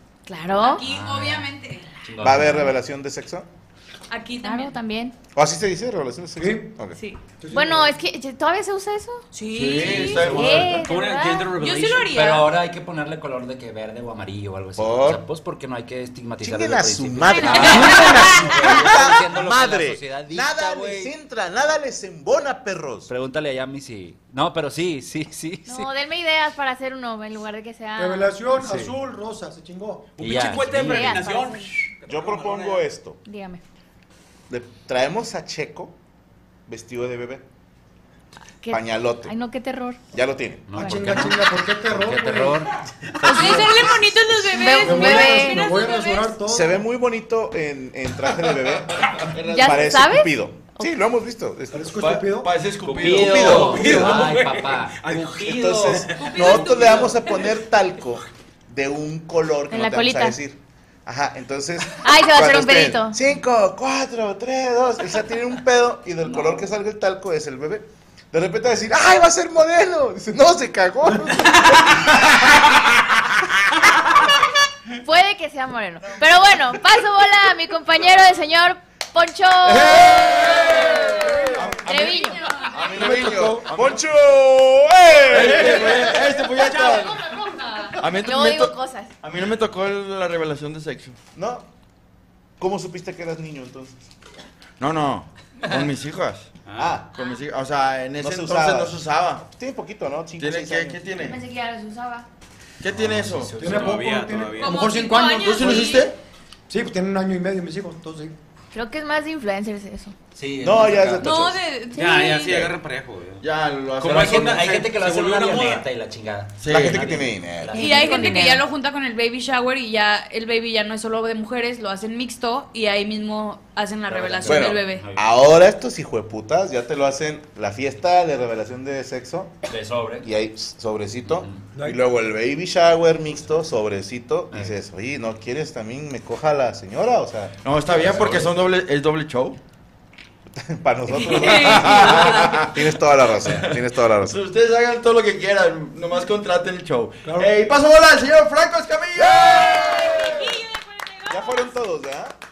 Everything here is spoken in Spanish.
Claro. Aquí, obviamente. Chingón. ¿va a haber revelación de sexo? Aquí Claro, también. también. ¿O así se dice? ¿Relaciones sexuales? Ok. Sí. Bueno, es que ¿todavía se usa eso? Sí. está de moda. Eh, Como ¿de una verdad? gender Yo revelation. sí lo haría. Pero ahora hay que ponerle color de que verde o amarillo o algo así. ¿Por? O sea, pues porque no hay que estigmatizar Chinguen a desde el su principio. madre. Ah, Chinguen a están haciendo lo su que la madre. sociedad dicta, Nada güey. les entra, nada les embona, perros. pues, Pregúntale a Yami si. No, pero sí, sí, sí. sí. No, denme ideas para hacer uno en lugar de que sea. Revelación azul, rosa, se chingó. Un Y ya, pinche cohete de sí. peregrinación. Ideas, Yo propongo esto. Dígame. Le traemos a Checo vestido de bebé. ¿Qué- Pañalote. Ay, no, qué terror. Ya lo tiene. No, Ah, ¿por chinga, qué no? chinga, ¿por qué terror? ¿Por qué güey? terror? Hay que hacerle bonitos los bebés. Me voy, bebés, a, Bebé. me ¿Eras voy a los bebés? rasurar todo. Se ve muy bonito en, en traje de bebé. ¿Ya Parece sabes? Cupido. Sí, lo hemos visto. Es- Parezco este estúpido. Parece escupido. Cupido. Cupido. Ay, papá. Entonces, Cupido nosotros le estúpido. vamos a poner talco de un color que En no la te colita. vamos a decir. Ajá, entonces. Ay, se va a hacer cuando un estén pedito. Cinco, cuatro, tres, dos. O sea, tiene un pedo y del color que salga el talco es el bebé. De repente va a decir, ¡ay, va a ser modelo! Dice, no, se cagó. Puede que sea moreno. Pero bueno, paso bola a mi compañero, el señor Poncho Treviño. Treviño, ¡Poncho! ¡eh! Este puñeta. A mí Yo también digo to- cosas. A mí no me tocó el- la revelación de sexo. ¿No? ¿Cómo supiste que eras niño entonces? No, no. Con mis hijas. Ah, Con mis hijas. O sea, en ese se entonces usaba. no se usaba. tiene poquito, ¿no? Cinco, ¿Tiene, seis ¿qué, años. ¿Qué tiene? Pensé que ya los usaba. ¿Qué Ah, tiene eso? Tiene poco, Todavía, tiene- todavía. A lo Como mejor 5 cinco años. ¿Tú sí lo hiciste? Sí, pues tiene un año y medio mis hijos, entonces sí. Creo que es más de influencers eso. Sí, No, es ya acá. es de- No, de. Ya, ya, sí. sí, agarran parejo, güey. Ya, lo hace. Como hay gente, hay Se- gente que lo se hace en volvió una una moda. avioneta y la chingada. Sí. La gente que tiene dinero. Y hay Con gente que dinero. ya lo junta con el baby shower y ya el baby ya no es solo de mujeres, lo hacen mixto y ahí mismo hacen la revelación Bueno, del bebé. ahora estos hijueputas ya te lo hacen la fiesta de revelación de sexo De sobre. y hay sobrecito. Ujú. Y luego el baby shower mixto, sobrecito. Y dices, oye, ¿no quieres también me coja la señora? O sea, No, está bien porque son doble, es doble show. para nosotros. ¿no? tienes toda la razón, tienes toda la razón. Ustedes hagan todo lo que quieran, nomás contraten el show. Claro. Eh, y paso bola al señor Franco Escamilla. Ya fueron todos, ¿verdad?